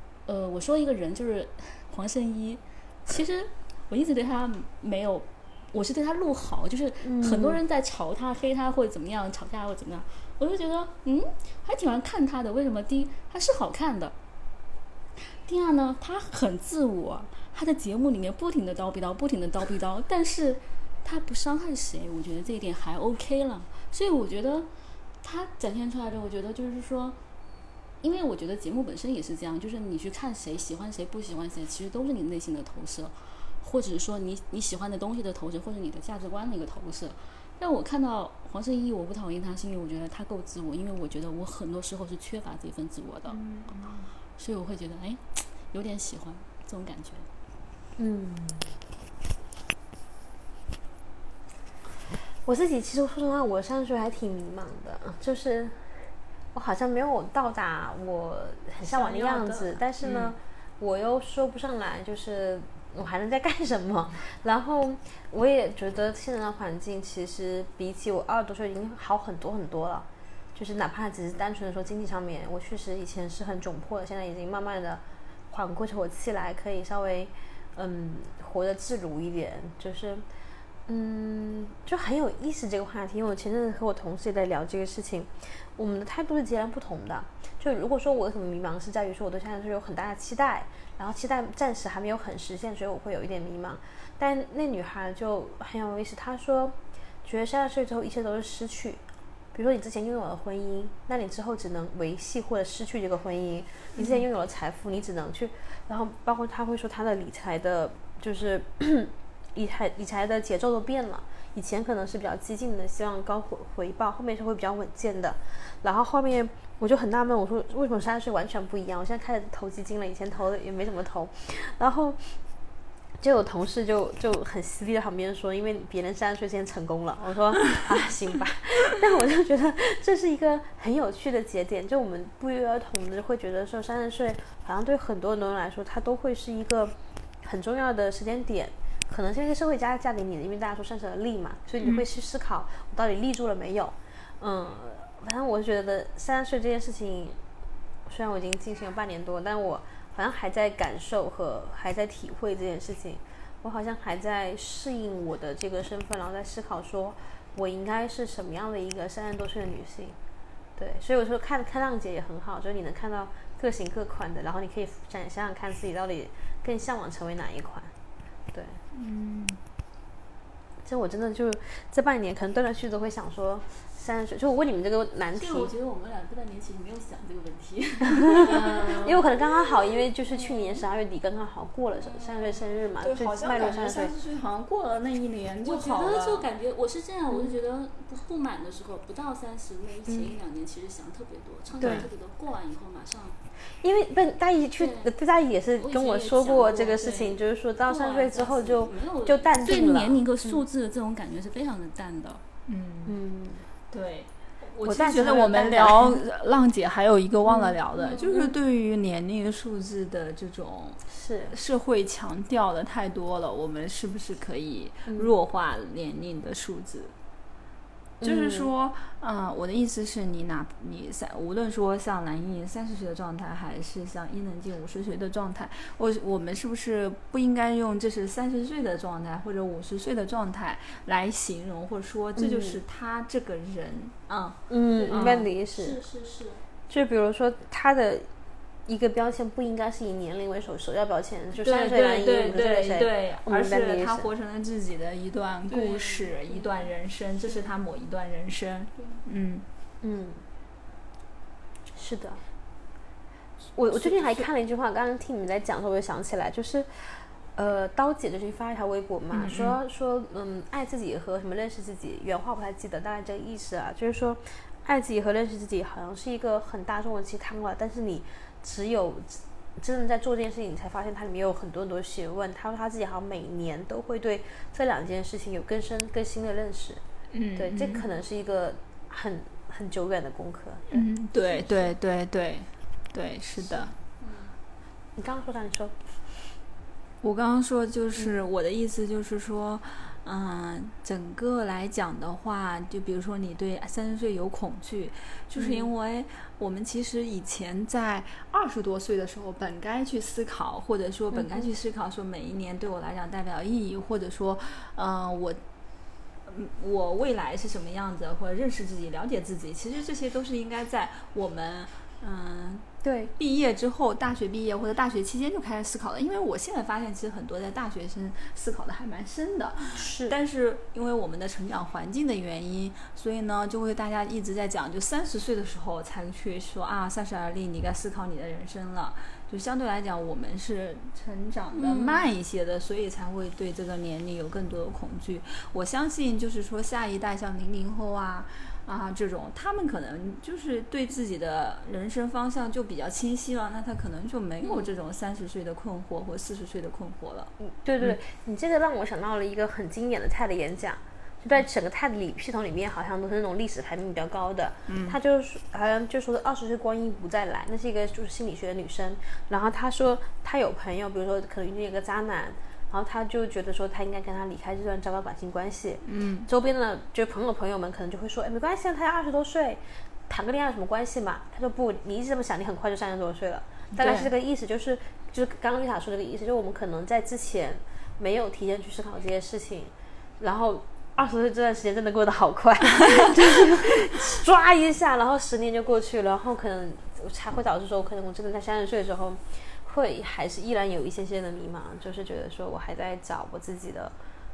呃，我说一个人就是 黄圣依，其实我一直对他没有，我是对他录好，就是嗯很多人在嘲他、黑他或者怎么样，吵架或者怎么样，我就觉得嗯，还挺喜欢看他的。为什么？第一，他是好看的；第二呢，他很自我，他在节目里面不停的叨逼叨，不停的叨逼叨，但是他不伤害谁，我觉得这一点还 OK 了。所以我觉得他展现出来的，我觉得就是说。因为我觉得节目本身也是这样，就是你去看谁喜欢谁不喜欢谁，其实都是你内心的投射，或者说你你喜欢的东西的投射，或者你的价值观的一个投射。但我看到黄圣依，我不讨厌她，是因为我觉得她够自我，因为我觉得我很多时候是缺乏这份自我的，嗯所以我会觉得哎，有点喜欢这种感觉。嗯，我自己其实说实话，我上学还挺迷茫的，就是我好像没有到达我很向往的想要样的子，但是呢，我又说不上来，就是我还能在干什么？然后我也觉得现在的环境其实比起我二十多岁已经好很多很多了。就是哪怕只是单纯的说经济上面，我确实以前是很窘迫的，现在已经慢慢的缓过起我气来，可以稍微嗯活得自如一点，就是嗯就很有意思这个话题。因为我前阵子和我同事也在聊这个事情，我们的态度是截然不同的。就如果说我有什么迷茫，是在于说我对现在是有很大的期待，然后期待暂时还没有很实现，所以我会有一点迷茫。但那女孩就很有意思，她说觉得三十岁之后一切都是失去。比如说你之前拥有了婚姻，那你之后只能维系或者失去这个婚姻；你之前拥有了财富，你只能去，然后包括他会说他的理财的，就是 理财理财的节奏都变了。以前可能是比较激进的，希望高回回报，后面是会比较稳健的。然后后面我就很纳闷，我说为什么三十岁完全不一样？我现在开始投基金了，以前投的也没怎么投。然后就有同事就就很犀利的旁边说，因为别人三十岁先成功了，我说啊行吧， 但我就觉得这是一个很有趣的节点，就我们不约而同的会觉得说三十岁好像对很多人来说，它都会是一个很重要的时间点。可能是这个社会加嫁给你的，因为大家说三十而立嘛，所以你会去思考我到底立住了没有。嗯，反正我觉得三十岁这件事情，虽然我已经进行了半年多，但我好像还在感受和还在体会这件事情。我好像还在适应我的这个身份，然后在思考说我应该是什么样的一个三十多岁的女性。对，所以我说看看浪姐也很好，就是你能看到各型各款的，然后你可以想想想看自己到底更向往成为哪一款。对，嗯，这我真的就这半年可能断断续续都会想说三十岁，就我问你们这个难题这，个我觉得我们俩这半年其实没有想这个问题。 因为我可能刚刚好，因为就是去年十二月底刚刚好过了三十岁生日嘛，对，就好像迈入感三觉十岁三。十岁好像过了那一年就我觉好得了。就感觉我是这样，我就觉嗯得不不满的时候，不到三十那一前一两年，其实想特别多，创对想特别多，过完以后马上因为被大姨去，嗯对对大姨也是我以跟前我也说讲过过这个事情，对就是说到过三十完岁了之后自己就没有就淡对定了。年龄和数字的这种感觉是非常的淡的。嗯，嗯，对。我其暂实时觉得没有我们办聊浪姐还有一个忘了聊的，嗯就是对于年龄数字的这种是社会强调的太多了，我们是不是可以嗯弱化年龄的数字？就是说，嗯、我的意思是你哪你三，无论说像蓝莹莹三十岁的状态，还是像伊能静五十岁的状态，我我们是不是不应该用这是三十岁的状态或者五十岁的状态来形容，或者说这就是他这个人啊、嗯，嗯明白你的意思。是是，就比如说他的一个标签不应该是以年龄为首首要标签，就对三十岁男一，对五十岁对谁对，我而明白你的是意他思活成了自己的一段故对事，一段人生，这是他某一段人生。嗯，嗯，是的。我我最近还看了一句话，刚刚听你们在讲的时候，我就想起来，就是，呃，刀姐最近发了一条微博嘛，嗯嗯说说嗯，爱自己和什么认识自己，原话不太记得，大概这个意思啊，就是说，爱自己和认识自己好像是一个很大众的鸡汤了，但是你只有真的在做这件事情，你才发现它里面有很多很多学问。他说他自己好像每年都会对这两件事情有更深更新的认识，嗯对，这可能是一个很很久远的功课。嗯，对对对对对，是的。嗯你刚刚说啥？你说我刚刚说就是我的意思就是说，嗯、整个来讲的话，就比如说你对三十岁有恐惧，就是因为我们其实以前在二十多岁的时候，本该去思考，或者说本该去思考说每一年对我来讲代表意义，或者说，嗯、我嗯，我未来是什么样子，或者认识自己、了解自己，其实这些都是应该在我们嗯对，毕业之后，大学毕业或者大学期间就开始思考了。因为我现在发现，其实很多在大学生思考的还蛮深的，是但是因为我们的成长环境的原因，所以呢，就会大家一直在讲，就三十岁的时候才去说啊，三十而立，你该思考你的人生了。就相对来讲，我们是成长的嗯慢一些的，所以才会对这个年龄有更多的恐惧。我相信，就是说下一代像零零后啊啊这种，他们可能就是对自己的人生方向就比较清晰了，那他可能就没有这种三十岁的困惑或四十岁的困惑了。嗯对嗯对对，你这个让我想到了一个很经典的 TED 演讲，就在整个 TED 里系统里面，好像都是那种历史排名比较高的。嗯，他就是好像就说二十岁光阴不再来，那是一个就是心理学的女生。然后她说她有朋友，比如说可能遇见一个渣男，然后她就觉得说她应该跟他离开这段糟糕感情关系。嗯，周边的就朋友朋友们可能就会说，哎，没关系啊，他二十多岁，谈个恋爱有什么关系嘛？他说不，你一直这么想，你很快就三十多岁了，大概是这个意思，就是就是刚刚丽塔说这个意思，就是我们可能在之前没有提前去思考这些事情，然后。二十岁这段时间真的过得好快， 就是抓一下，然后十年就过去了，然后可能才会导致说，我可能我真的在三十岁的时候，会还是依然有一些些的迷茫，就是觉得说我还在找我自己的